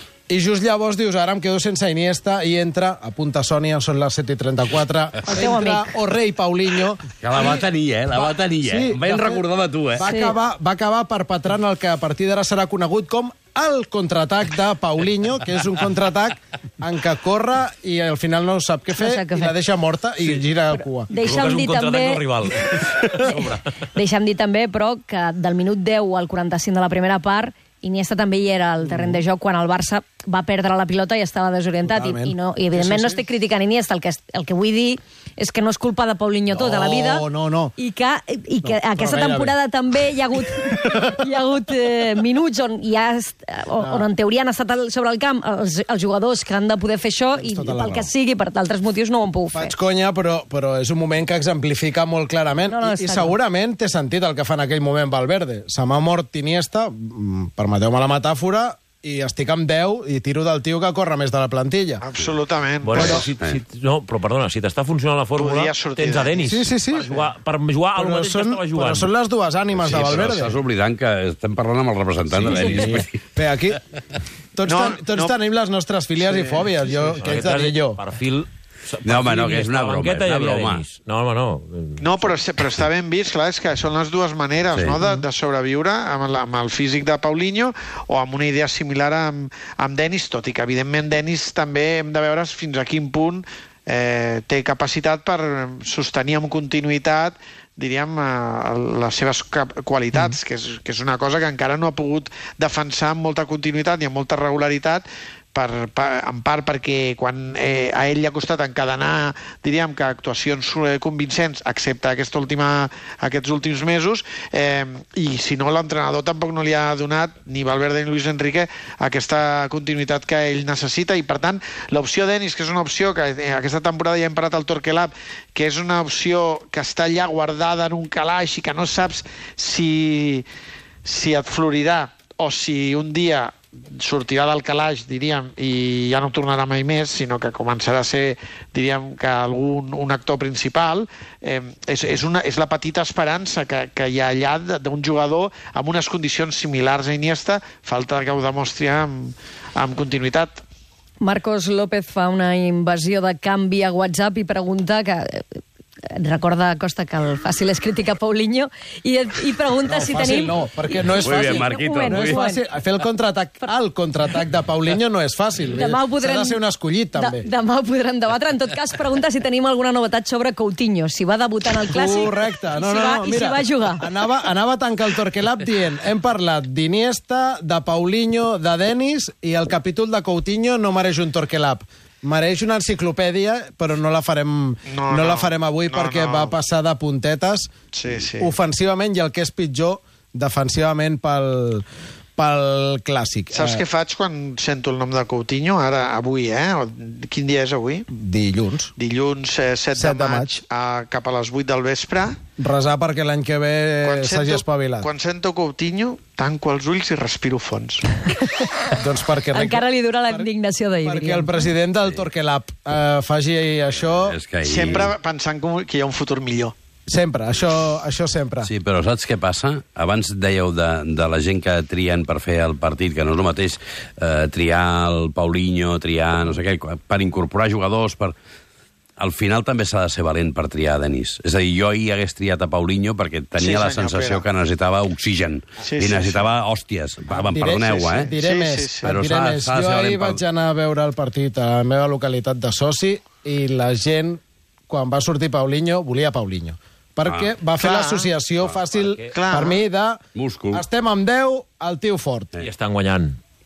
I just llavors dius, ara em quedo sense Iniesta, i entra, apunta Sònia, són les 7 i 34, teu entra amic. Orrei Paulinho, Que la va tenir, eh? La va tenir, eh? Sí, recordar de tu, eh? Va, acabar, va acabar perpetrant el que a partir d'ara serà conegut com el contraatac de Paulinho, que és un contraatac en què corre i al final no sap què fer, sap què i la fer. deixa morta i gira el cua. Deixa'm dir també... rival. Deixa'm dir també, però, que del minut 10 al 45 de la primera part, Iniesta també hi era al terreny de joc quan el Barça va perdre la pilota i estava desorientat. I, Totalment. i, no, i evidentment Sí, sí, no sí. estic criticant Iniesta, el que, el que vull dir és que no és culpa de Paulinho tot a la No, vida. no, no. I que, i que No, aquesta gairebé. temporada també hi ha hagut, hi ha hagut eh, minuts on, hi ha, on, on en teoria han estat sobre el camp els, els jugadors que han de poder fer això i tota la pel que raó. sigui, per d'altres motius, no ho han pogut fer. Faig conya, però, però és un moment que exemplifica molt clarament. No, no, I, I segurament té sentit el que fa en aquell moment Valverde. Se m'ha mort Iniesta, mm, permeteu-me la metàfora, i estic amb 10 i tiro del tio que corre més de la plantilla. Absolutament. Bueno, Però- si, si, no, però perdona, si t'està funcionant la fórmula, tens a Denis. Sí, sí, sí. Per jugar, per jugar Però mateix són, que estava jugant. però són les dues ànimes Sí, de Valverde. estàs oblidant que estem parlant amb el representant de Denis. Bé, aquí tots, No, ten, tots no. tenim les nostres filies sí, i fòbies. Jo, sí, què ets de dir jo? Perfil... No, home, no, que és una la broma, banqueta és una broma. No, home, no. No, però, però està ben vist, clar, és que són les dues maneres Sí. no, de, de sobreviure amb, el, amb el físic de Paulinho o amb una idea similar amb, amb Denis, tot i que, evidentment, Denis també hem de veure fins a quin punt eh, té capacitat per sostenir amb continuïtat diríem, eh, les seves qualitats, mm. que, és, que és una cosa que encara no ha pogut defensar amb molta continuïtat i amb molta regularitat, per, per, en part perquè quan eh, a ell li ha costat encadenar, diríem que actuacions eh, convincents, excepte aquesta última, aquests últims mesos, eh, i si no l'entrenador tampoc no li ha donat, ni Valverde ni Luis Enrique, aquesta continuïtat que ell necessita, i per tant, l'opció Denis, que és una opció que eh, aquesta temporada ja hem parat al Torquelab, que és una opció que està allà guardada en un calaix i que no saps si, si et florirà o si un dia sortirà del calaix, diríem, i ja no tornarà mai més, sinó que començarà a ser, diríem, que algun un actor principal, eh, és, és, una, és la petita esperança que, que hi ha allà d'un jugador amb unes condicions similars a Iniesta, falta que ho demostri amb, amb continuïtat. Marcos López fa una invasió de canvi a WhatsApp i pregunta que recorda Costa que el fàcil és criticar Paulinho i, i pregunta No, si fàcil tenim... no, perquè no és Muy bien, fàcil. Marquito, moment, No és fàcil. Fer el contraatac, el contraatac de Paulinho no és fàcil. Demà ho podrem... S'ha de ser un escollit, també. De, demà ho podrem debatre. En tot cas, pregunta si tenim alguna novetat sobre Coutinho, si va debutar en el Clàssic Correcte. No, i, si no, va, no, i mira, si va jugar. Anava, anava a tancar el Torquelab dient hem parlat d'Iniesta, de Paulinho, de Denis i el capítol de Coutinho no mereix un Torquelab. Mereix una enciclopèdia, però no la farem, no, No, no, la farem avui No, perquè no. va passar de puntetes Sí, sí. ofensivament i el que és pitjor, defensivament pel, pel clàssic. Saps Eh, què faig quan sento el nom de Coutinho? Ara, avui, eh? Quin dia és avui? Dilluns. Dilluns eh, 7, Set de de maig, maig. a, cap a les 8 del vespre. Resar perquè l'any que ve s'hagi espavilat. quan sento Coutinho, tanco els ulls i respiro fons. Doncs perquè... Encara li dura la indignació d'ahir, Perquè diríem. el president del Torquelab eh, faci això... És que ahir... Sempre pensant que que hi ha un futur millor. Sempre, això, això sempre. Sí, però saps què passa? Abans dèieu de, de la gent que trien per fer el partit, que no és el mateix eh, triar el Paulinho, triar no sé què, per incorporar jugadors, per... Al final també s'ha de ser valent per triar Denis. És a dir, jo ahir hagués triat a Paulinho perquè tenia Sí, la sensació Pere. que necessitava oxigen. Sí, I sí, necessitava hòsties. Va, va, Diré- perdoneu, sí, sí. eh? Diré Sí, més, sí, sí. Però diré més. Jo ahir pel- vaig anar a veure el partit a la meva localitat de soci i la gent, quan va sortir Paulinho, volia Paulinho. Perquè Ah. va fer l'associació fàcil, perquè- Clar. per mi, de... Múscul. Estem amb 10, el tio fort. I estan guanyant.